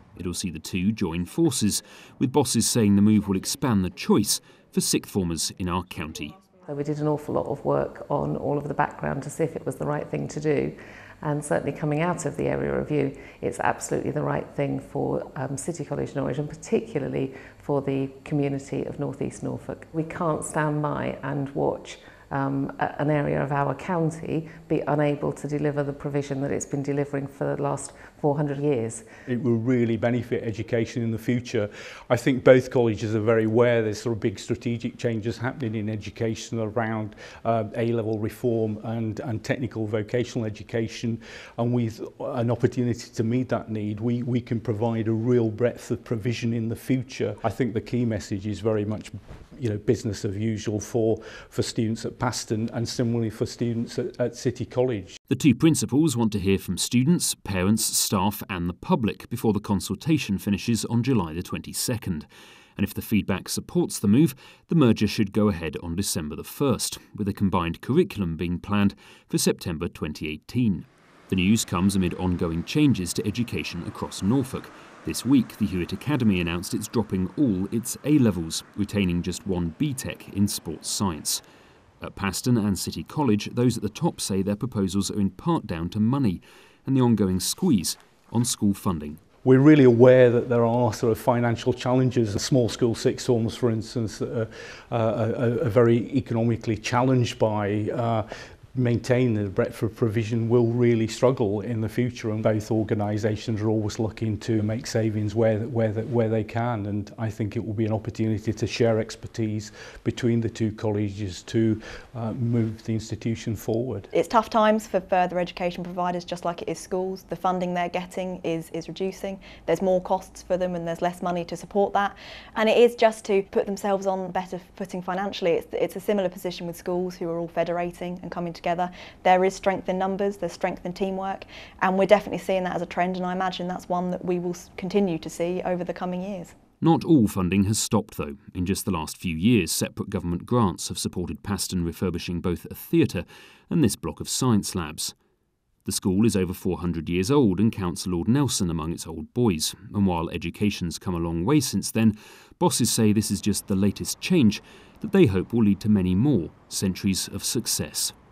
It'll see the two join forces, with bosses saying the move will expand the choice for sixth formers in our county. We did an awful lot of work on all of the background to see if it was the right thing to do. And certainly coming out of the area review, it's absolutely the right thing for um, City College Norwich and particularly for the community of North East Norfolk. We can't stand by and watch um, an area of our county be unable to deliver the provision that it's been delivering for the last 400 years. It will really benefit education in the future. I think both colleges are very aware there's sort of big strategic changes happening in education around uh, A-level reform and, and technical vocational education and with an opportunity to meet that need we, we can provide a real breadth of provision in the future. I think the key message is very much you know, business as usual for, for students at Paston and similarly for students at, at City College. The two principals want to hear from students, parents, staff and the public before the consultation finishes on July the 22nd. And if the feedback supports the move, the merger should go ahead on December the 1st, with a combined curriculum being planned for September 2018. The news comes amid ongoing changes to education across Norfolk, This week, the Hewett Academy announced it's dropping all its A levels, retaining just one BTEC in sports science. At Paston and City College, those at the top say their proposals are in part down to money and the ongoing squeeze on school funding. We're really aware that there are sort of financial challenges. Small school six forms, for instance, uh, are, are very economically challenged by uh, maintain the breadth of provision will really struggle in the future and both organisations are always looking to make savings where, where, where they can and I think it will be an opportunity to share expertise between the two colleges to uh, move the institution forward. It's tough times for further education providers just like it is schools. The funding they're getting is, is reducing. There's more costs for them and there's less money to support that and it is just to put themselves on better footing financially. It's, it's a similar position with schools who are all federating and coming together. There is strength in numbers, there's strength in teamwork, and we're definitely seeing that as a trend, and I imagine that's one that we will continue to see over the coming years. Not all funding has stopped, though. In just the last few years, separate government grants have supported Paston refurbishing both a theatre and this block of science labs. The school is over 400 years old and counts Lord Nelson among its old boys. And while education's come a long way since then, bosses say this is just the latest change that they hope will lead to many more centuries of success.